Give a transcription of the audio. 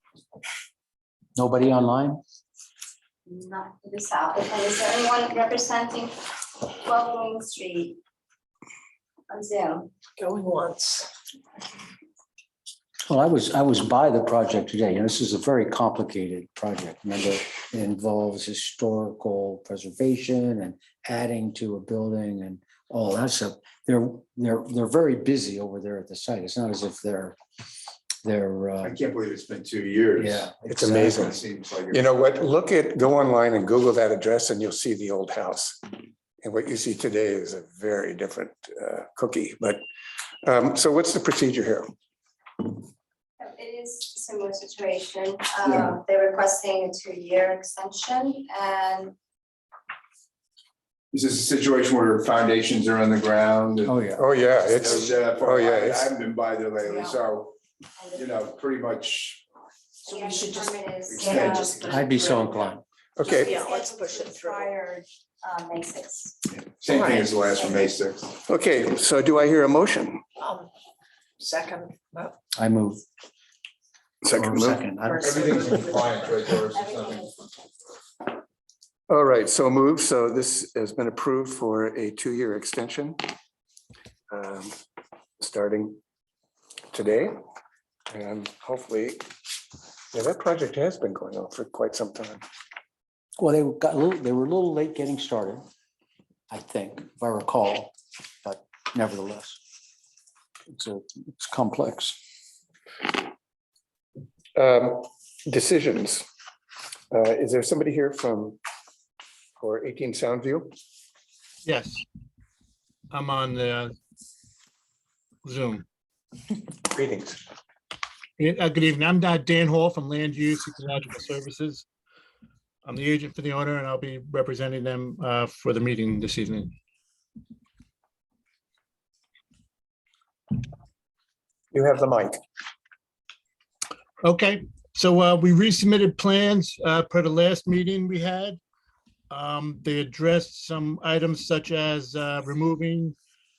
Nobody online? Not to the south, and is everyone representing twelve Green Street? On Zoom, Going once. Well, I was, I was by the project today, and this is a very complicated project. Remember, it involves historical preservation and adding to a building and all that stuff. They're, they're, they're very busy over there at the site. It's not as if they're, they're, I uh, can't believe it's been two years. yeah. It's amazing. It seems like. You know what? Look at, go online and Google that address and you'll see the old house. And what you see today is a very different uh, cookie, but, um, so what's the procedure here? Uh, it is a similar situation, Yeah. um, they're requesting a two-year extension and Is this a situation where foundations are on the ground? and- Oh, yeah. Oh, yeah, There's, it's, uh, oh, yeah, I- I it's- haven't been by there lately, Yeah. so, and you the- know, pretty much, So we should just- the permit is. Can I um, just- I'd be so inclined. okay, Yeah, let's push it through. Prior, um, May sixth. same thing as the last one, May sixth. okay. So do I hear a motion? Um, Second. well, I move. Second, Or move. Second. I don't- first. Everything's in compliance, right, Doris? There's Everything nothing- is. All right, so moved. So this has been approved for a two-year extension. um, Starting today. And hopefully, yeah, that project has been going on for quite some time. Well, they got a little, they were a little late getting started, I think, if I recall, but nevertheless. It's a, it's complex. Um, Decisions. Uh, Is there somebody here from, for 18 Soundview? Yes. I'm on the Zoom. Greetings. Yeah, uh, Good evening. I'm uh, Dan Hall from Land Use Ecological Services. I'm the agent for the owner and I'll be representing them uh, for the meeting this evening. You have the mic. Okay, so uh, we resubmitted plans uh, per the last meeting we had. Um, They addressed some items such as uh, removing